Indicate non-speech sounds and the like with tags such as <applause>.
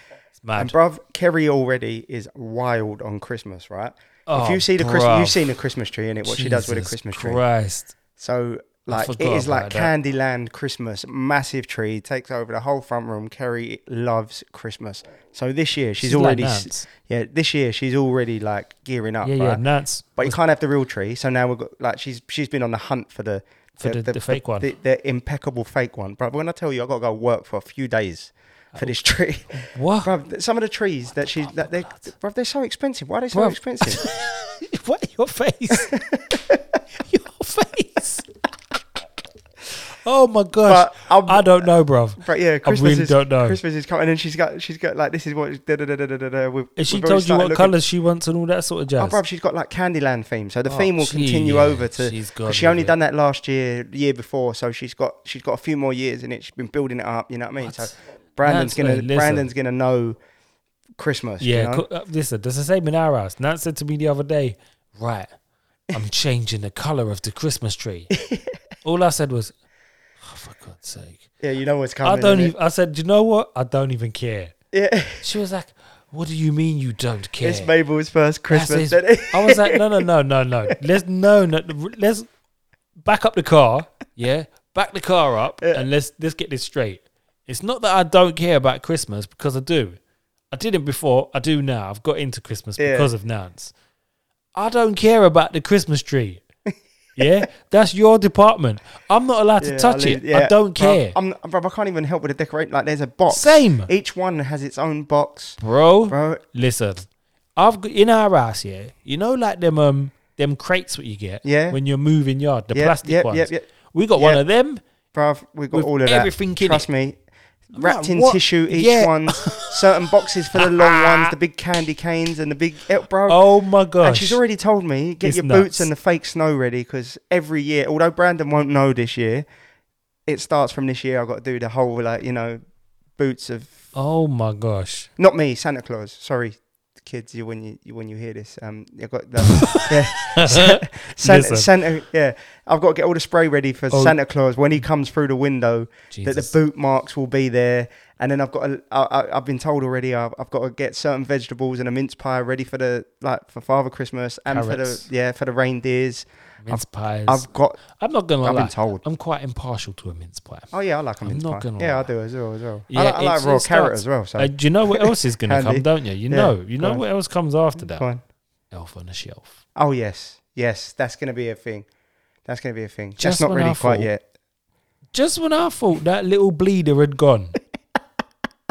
it's mad. And bruv, Kerry already is wild on Christmas, right? if Oh, you see the Christmas, bruv. you've seen the Christmas tree in it. What she does with a Jesus Christmas tree. Christ. So like it forgot is like about that. Candyland Christmas, massive tree takes over the whole front room. Kerry loves Christmas. So this year she's, She's like already, s- Nance. yeah, this year she's already like gearing up, Yeah, yeah, right? nuts. But you can't have the real tree, so now we've got like she's she's been on the hunt for the For the- the fake one. the, the impeccable fake one. But when I tell you, I got to go work for a few days for this tree. <laughs> What? Bruv, th- some of the trees that she's that they, bruv, they're so expensive. Why are they so Bruv. <laughs> expensive? <laughs> what? <laughs> Your face. Your face. oh my gosh. But I'll- I don't know, bro. But yeah, Christmas really is don't know. Christmas is coming, and then she's got she's got like this is what da da da da da da. da. We've, Has she we've already told you started what looking- colours she wants and all that sort of Oh, jazz? bruv, she's got like Candyland theme, so the Oh, theme will she- continue yeah, over to. she's 'cause gone she only with it. done that last year, year before, so she's got she's got a few more years in it. She's been building it up, you know what I mean? So Brandon's Nance, gonna mate, listen. Brandon's gonna know Christmas. you yeah, know? co- uh, listen, there's the same in our house. Nat said to me the other day, right, <laughs> I'm changing the colour of the Christmas tree. all I said was, oh, for God's sake. yeah, you know what's I coming. don't innit? even, I said, you know what? I don't even care. Yeah, <laughs> She was like, what do you mean you don't care? it's Mabel's first That's Christmas. his- innit? I was like, no, no, no, <laughs> no, no. Let's no, no. Let's back up the car. Yeah, back the car up, and let's let's get this straight. It's not that I don't care about Christmas because I do. I didn't before. I do now. I've got into Christmas Yeah. because of Nance. I don't care about the <laughs> Christmas tree. Yeah, that's your department. I'm not allowed to Yeah, touch I'll it. leave- yeah, I don't bruv, care, I'm, bruv, I can't even help with the decorate. Like, there's a box. Same. Each one has its own box, bro. bro. Listen, I've got in our house here. You know, like them um them crates what you get Yeah. when you're moving yard, the Yep, plastic yep, ones. yep, yep. We got one Yep. of them. Bruv, we've got With all of everything in that. Trust it. me. Wrapped like, in what? tissue, each Yeah. <laughs> one. certain boxes for the long ones, the big candy canes, and the big. eh, Bro. Oh my gosh! And she's already told me get It's your boots nuts. and the fake snow ready because every year, although Brandon won't know this year, it starts from this year. I've got to do the whole like you know, boots of oh my gosh! not me, Santa Claus. Sorry, kids. You when you, you when you hear this, um, you got <laughs> the, yeah, Santa, Santa, Listen. Yeah, I've got to get all the spray ready for Oh. Santa Claus when he comes through the window. That the Jesus. boot marks will be there, and then I've got. A, I, I, I've been told already. I've, I've got to get certain vegetables and a mince pie ready for the like for Father Christmas and Carrots. for the yeah for the reindeers. Mince pies. i I've got. am not gonna I've lie. been told. I'm quite impartial to a mince pie. Oh yeah, I like a I'm mince not pie. gonna Yeah, I lie. do as well. As well. Yeah, I like, I like it's- raw it carrot starts- as well. So Uh, do you know what else is gonna <laughs> Handy. come, don't you? You Yeah, know, you go know on. what else comes after go that? on. Elf on the shelf. Oh yes, yes, that's gonna be a thing. That's gonna be a thing. That's Just not when really I quite thought- yet. Just when I thought that little bleeder had <laughs> gone.